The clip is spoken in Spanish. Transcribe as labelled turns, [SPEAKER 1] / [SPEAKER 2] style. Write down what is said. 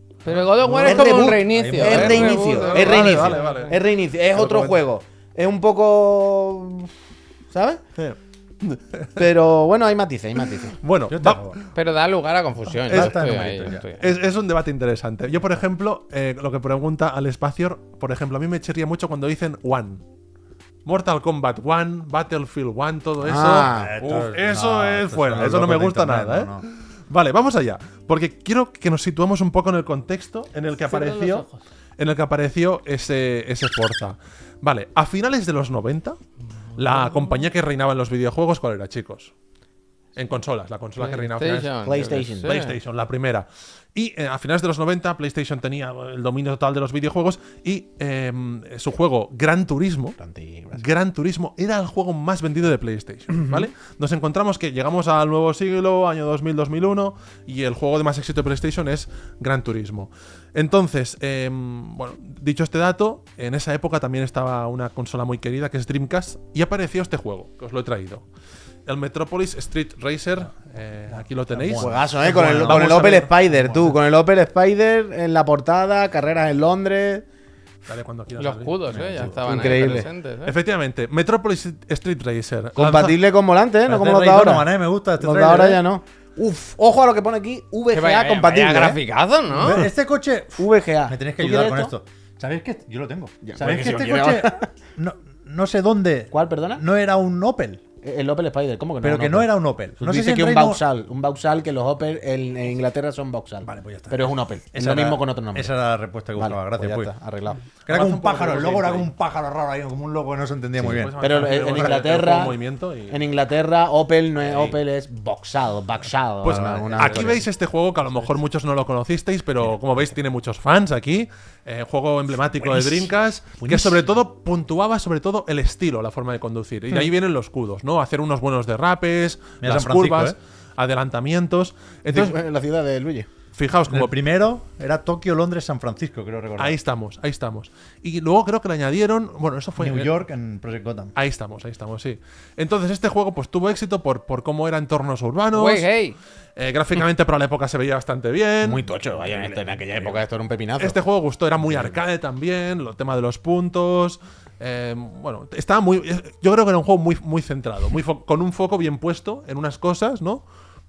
[SPEAKER 1] Pero God of War es
[SPEAKER 2] Es
[SPEAKER 1] como un
[SPEAKER 2] reboot.
[SPEAKER 1] reinicio.
[SPEAKER 2] Es
[SPEAKER 3] Es
[SPEAKER 1] reboot,
[SPEAKER 2] reinicio,
[SPEAKER 1] ¿eh?
[SPEAKER 2] es reinicio.
[SPEAKER 4] Vale, vale, vale.
[SPEAKER 2] Es reinicio, es otro
[SPEAKER 4] comento.
[SPEAKER 2] juego. Es un poco. ¿Sabes? Pero bueno, hay matices, hay matices.
[SPEAKER 4] Bueno,
[SPEAKER 3] Yo te
[SPEAKER 4] va-
[SPEAKER 3] a favor.
[SPEAKER 1] Pero da lugar a confusión.
[SPEAKER 4] Es-
[SPEAKER 1] yo
[SPEAKER 4] está
[SPEAKER 1] estoy
[SPEAKER 4] en
[SPEAKER 1] ahí,
[SPEAKER 3] numerito,
[SPEAKER 1] yo
[SPEAKER 3] ya.
[SPEAKER 1] estoy ahí.
[SPEAKER 4] Es, es un debate interesante. Yo, por ejemplo, eh, lo que pregunta al espacio, por ejemplo, a mí me chirría mucho cuando dicen One. Mortal Kombat One, Battlefield One, todo eso.
[SPEAKER 2] Ah,
[SPEAKER 4] Uf,
[SPEAKER 3] esto es-
[SPEAKER 4] eso
[SPEAKER 3] no,
[SPEAKER 4] es
[SPEAKER 3] esto
[SPEAKER 4] fuera,
[SPEAKER 3] está
[SPEAKER 4] eso no me
[SPEAKER 3] loco de
[SPEAKER 4] gusta
[SPEAKER 3] internet,
[SPEAKER 4] nada, ¿eh?
[SPEAKER 3] no, no.
[SPEAKER 4] Vale, vamos allá. Porque quiero que nos situemos un poco en el contexto en el que
[SPEAKER 1] Cierra los
[SPEAKER 4] apareció.
[SPEAKER 1] ojos.
[SPEAKER 4] En el que apareció ese, ese Forza. Vale, a finales de los 90, la compañía que reinaba en los videojuegos, ¿cuál era, chicos? En consolas, la consola que reinaba a finales-
[SPEAKER 1] PlayStation.
[SPEAKER 2] PlayStation.
[SPEAKER 1] yo qué sé.
[SPEAKER 4] PlayStation, la primera. Y eh, a finales de los 90, PlayStation eh, tenía el dominio total de los videojuegos y em, su juego Gran Turismo, Gran Turismo era el juego más vendido de PlayStation, ¿vale? Nos encontramos que llegamos al nuevo siglo, año 2000-2001, y el juego de más éxito de PlayStation es Gran Turismo. Entonces, em, bueno, dicho este dato, en esa época también estaba una consola muy querida que es Dreamcast, y apareció este juego, que os lo he traído. El Metropolis Street Racer, eh, aquí lo tenéis.
[SPEAKER 2] Juegazo, ¿eh? Con el,
[SPEAKER 4] Bueno,
[SPEAKER 2] con el
[SPEAKER 4] vamos a
[SPEAKER 2] Opel
[SPEAKER 4] ver-
[SPEAKER 2] Spider, tú. Con el Opel Spider en la portada, carreras en Londres.
[SPEAKER 4] Dale cuando quieras,
[SPEAKER 1] Los
[SPEAKER 4] Adri.
[SPEAKER 1] escudos, eh, ya estaban
[SPEAKER 2] Increíble.
[SPEAKER 1] ahí presentes, eh.
[SPEAKER 4] Efectivamente, Metropolis Street Racer.
[SPEAKER 2] Compatible con volante, ¿eh? No como los de ahora.
[SPEAKER 3] eh, me gusta este
[SPEAKER 2] Los de
[SPEAKER 3] trailer,
[SPEAKER 2] ahora
[SPEAKER 3] eh.
[SPEAKER 2] ya no. Uf, ojo a lo que pone aquí.
[SPEAKER 1] Que vaya-
[SPEAKER 2] VGA
[SPEAKER 1] vaya
[SPEAKER 2] compatible. ¿eh?
[SPEAKER 1] graficazo, ¿no?
[SPEAKER 3] Ve, Este coche. uf,
[SPEAKER 2] VGA.
[SPEAKER 3] Me tenéis que
[SPEAKER 2] ¿Tú
[SPEAKER 3] ayudar
[SPEAKER 2] quieres
[SPEAKER 3] con esto? ¿Sabéis que yo lo tengo?
[SPEAKER 2] Ya,
[SPEAKER 3] ¿Sabéis que
[SPEAKER 2] porque
[SPEAKER 3] este
[SPEAKER 2] si lo quiere
[SPEAKER 3] coche no, no sé dónde
[SPEAKER 2] ¿Cuál, perdona?
[SPEAKER 3] no era un Opel,
[SPEAKER 2] Eh, El Opel Spider, ¿cómo que no?
[SPEAKER 3] pero que no
[SPEAKER 2] Opel?
[SPEAKER 3] era un Opel. No sé
[SPEAKER 2] dice
[SPEAKER 3] si en
[SPEAKER 2] que un
[SPEAKER 3] Reino-
[SPEAKER 2] Vauxhall, un Vauxhall que los Opel en, en Inglaterra son Vauxhall.
[SPEAKER 3] Vale, pues ya está.
[SPEAKER 2] Pero es un Opel, es
[SPEAKER 3] Esa
[SPEAKER 2] lo
[SPEAKER 3] era-
[SPEAKER 2] mismo con otro nombre.
[SPEAKER 3] Esa era la respuesta que
[SPEAKER 2] Vale,
[SPEAKER 3] buscaba, gracias.
[SPEAKER 2] pues
[SPEAKER 3] Puy.
[SPEAKER 2] ya está, arreglado.
[SPEAKER 3] Que era como
[SPEAKER 4] Avanza
[SPEAKER 3] un
[SPEAKER 4] un poco
[SPEAKER 3] pájaro, el
[SPEAKER 4] por
[SPEAKER 3] logo era
[SPEAKER 4] ahí.
[SPEAKER 3] como un pájaro raro ahí, como un logo que no se entendía muy bien.
[SPEAKER 4] puedes
[SPEAKER 2] Pero
[SPEAKER 4] Avanza,
[SPEAKER 2] en, en
[SPEAKER 4] avanza,
[SPEAKER 2] Inglaterra,
[SPEAKER 4] un movimiento y-
[SPEAKER 2] en Inglaterra Opel no es Opel es boxado, boxado.
[SPEAKER 4] Pues
[SPEAKER 2] ¿no? Una-
[SPEAKER 4] aquí veis este juego que a lo mejor muchos no lo conocisteis, pero como veis tiene muchos fans aquí. Eh, juego emblemático de
[SPEAKER 3] Buenísimo.
[SPEAKER 4] Dreamcast, que sobre todo puntuaba sobre todo el estilo, la forma de conducir. Y de
[SPEAKER 1] Hmm.
[SPEAKER 4] ahí vienen los escudos, ¿no? Hacer unos buenos derrapes,
[SPEAKER 3] Mira
[SPEAKER 4] las
[SPEAKER 3] San Francisco,
[SPEAKER 4] curvas,
[SPEAKER 3] ¿eh?
[SPEAKER 4] adelantamientos. Entonces,
[SPEAKER 2] en la ciudad de Luigi.
[SPEAKER 4] fijaos
[SPEAKER 3] Como
[SPEAKER 4] como
[SPEAKER 3] primero era Tokio, Londres, San Francisco, creo recordar.
[SPEAKER 4] ahí estamos, ahí estamos. Y luego creo que le añadieron, bueno, eso fue
[SPEAKER 3] New York en Project Gotham.
[SPEAKER 4] Ahí estamos, ahí estamos, sí. Entonces este juego pues tuvo éxito por, por cómo eran entornos urbanos.
[SPEAKER 1] Güey, hey.
[SPEAKER 4] Eh, gráficamente para la época se veía bastante bien.
[SPEAKER 2] Muy tocho, vaya, en, esto- en aquella época esto era un pepinazo.
[SPEAKER 4] Este juego gustó, era muy arcade también, el tema de los puntos. eh, bueno, estaba muy. eh, Yo creo que era un juego muy, muy centrado, muy fo- con un foco bien puesto en unas cosas, ¿no?